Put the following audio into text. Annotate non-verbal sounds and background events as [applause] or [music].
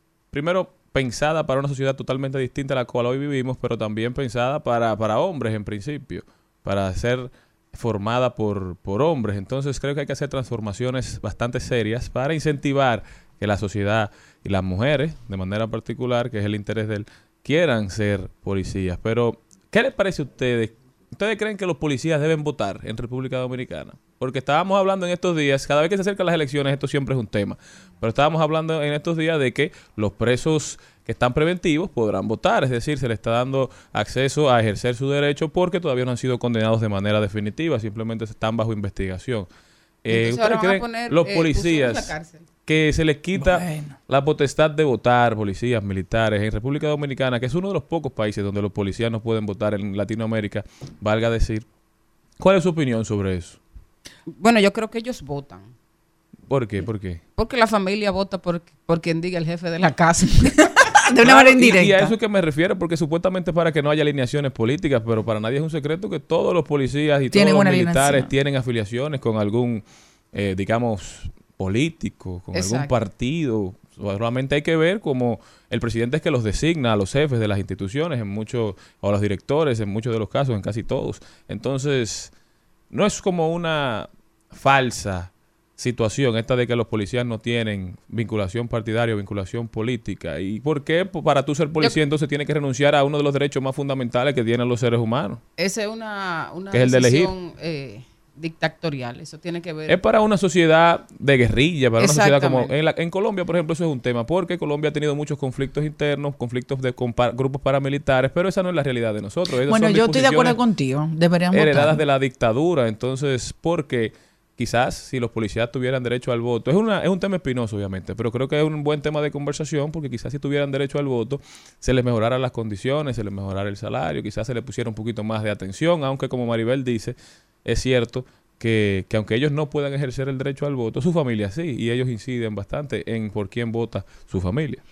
primero, pensada para una sociedad totalmente distinta a la cual hoy vivimos, pero también pensada para, para hombres en principio, para ser formada por, por hombres. Entonces creo que hay que hacer transformaciones bastante serias para incentivar que la sociedad y las mujeres, de manera particular, que es el interés de él, quieran ser policías. Pero, ¿qué les parece a ustedes? ¿Ustedes creen que los policías deben votar en República Dominicana? Porque estábamos hablando en estos días, cada vez que se acercan las elecciones, esto siempre es un tema. Pero estábamos hablando en estos días de que los presos que están preventivos podrán votar, es decir, se les está dando acceso a ejercer su derecho porque todavía no han sido condenados de manera definitiva, simplemente están bajo investigación. Eh, ¿ustedes creen poner, los eh, policías Que se les quita la potestad de votar, policías militares, en República Dominicana, que es uno de los pocos países donde los policías no pueden votar en Latinoamérica, valga decir. ¿Cuál es su opinión sobre eso? Bueno, yo creo que ellos votan. ¿Por qué? ¿Por qué? Porque la familia vota por, por quien diga el jefe de la casa. [laughs] de una Claro, manera y- Y, indirecta. a eso es que me refiero, porque supuestamente para que no haya alineaciones políticas, pero para nadie es un secreto que todos los policías y Tienen todos los militares alineación. tienen afiliaciones con algún, eh, digamos, político, con algún partido. Solamente hay que ver como el presidente es que los designa a los jefes de las instituciones, en muchos, o a los directores, en muchos de los casos, en casi todos. Entonces, no es como una falsa situación esta de que los policías no tienen vinculación partidaria o vinculación política. ¿Y por qué? Pues para tú ser policía entonces tienes que renunciar a uno de los derechos más fundamentales que tienen los seres humanos. Esa es una, una Que es el de elegir. eh, dictatorial. Eso tiene que ver. Es para una sociedad de guerrilla, para una sociedad como... En, la- en Colombia, por ejemplo, eso es un tema, porque Colombia ha tenido muchos conflictos internos, conflictos de con pa- grupos paramilitares, pero esa no es la realidad de nosotros. Esas Bueno, yo estoy de acuerdo contigo. Deberían heredadas votar. de la dictadura. Entonces, porque quizás si los policías tuvieran derecho al voto, es, una, es un tema espinoso, obviamente, pero creo que es un buen tema de conversación porque quizás si tuvieran derecho al voto, se les mejoraran las condiciones, se les mejorara el salario, quizás se les pusiera un poquito más de atención, aunque como Maribel dice, es cierto que, que aunque ellos no puedan ejercer el derecho al voto, su familia sí, y ellos inciden bastante en por quién vota su familia.